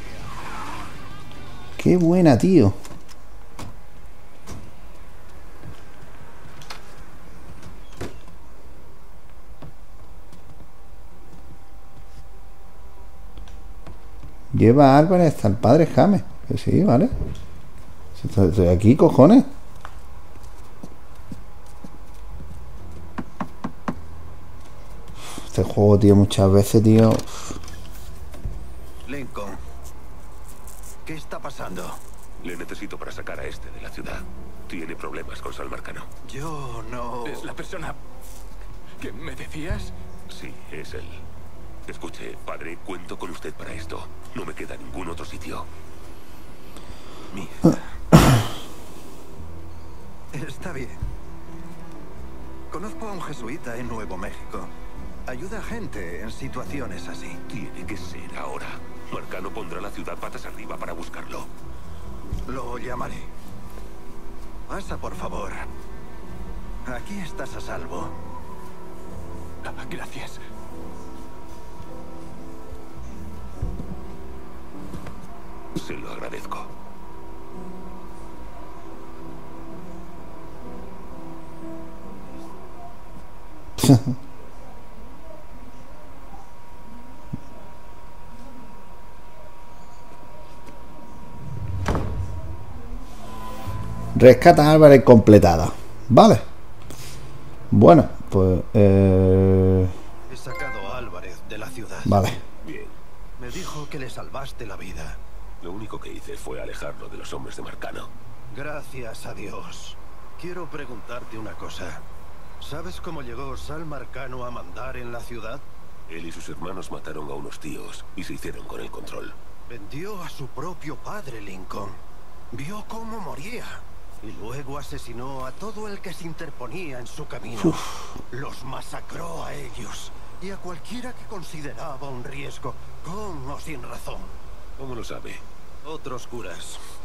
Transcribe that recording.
Qué buena, tío. Lleva a Álvarez hasta el padre James. Que sí, ¿vale? Estoy aquí, cojones. Este juego, tío, muchas veces, tío. Lincoln. ¿Qué está pasando? Le necesito para sacar a este de la ciudad. Tiene problemas con Sal Marcano. Yo no... ¿Es la persona que me decías? Sí, es él. Escuche, padre, cuento con usted para esto. No me queda ningún otro sitio. Mierda. Está bien. Conozco a un jesuita en Nuevo México. Ayuda a gente en situaciones así. Tiene que ser ahora. Marcano pondrá la ciudad patas arriba para buscarlo. Lo llamaré. Pasa, por favor. Aquí estás a salvo. Gracias. Se lo agradezco. Rescata a Álvarez completada. Vale. Bueno, pues... eh, He sacado a Álvarez de la ciudad. vale. Bien. Me dijo que le salvaste la vida. Lo único que hice fue alejarlo de los hombres de Marcano. Gracias a Dios. Quiero preguntarte una cosa. ¿Sabes cómo llegó Sal Marcano a mandar en la ciudad? Él y sus hermanos mataron a unos tíos y se hicieron con el control. Vendió a su propio padre, Lincoln. Vio cómo moría. Y luego asesinó a todo el que se interponía en su camino. Los masacró a ellos. Y a cualquiera que consideraba un riesgo, con o sin razón. ¿Cómo lo sabe? Otros curas.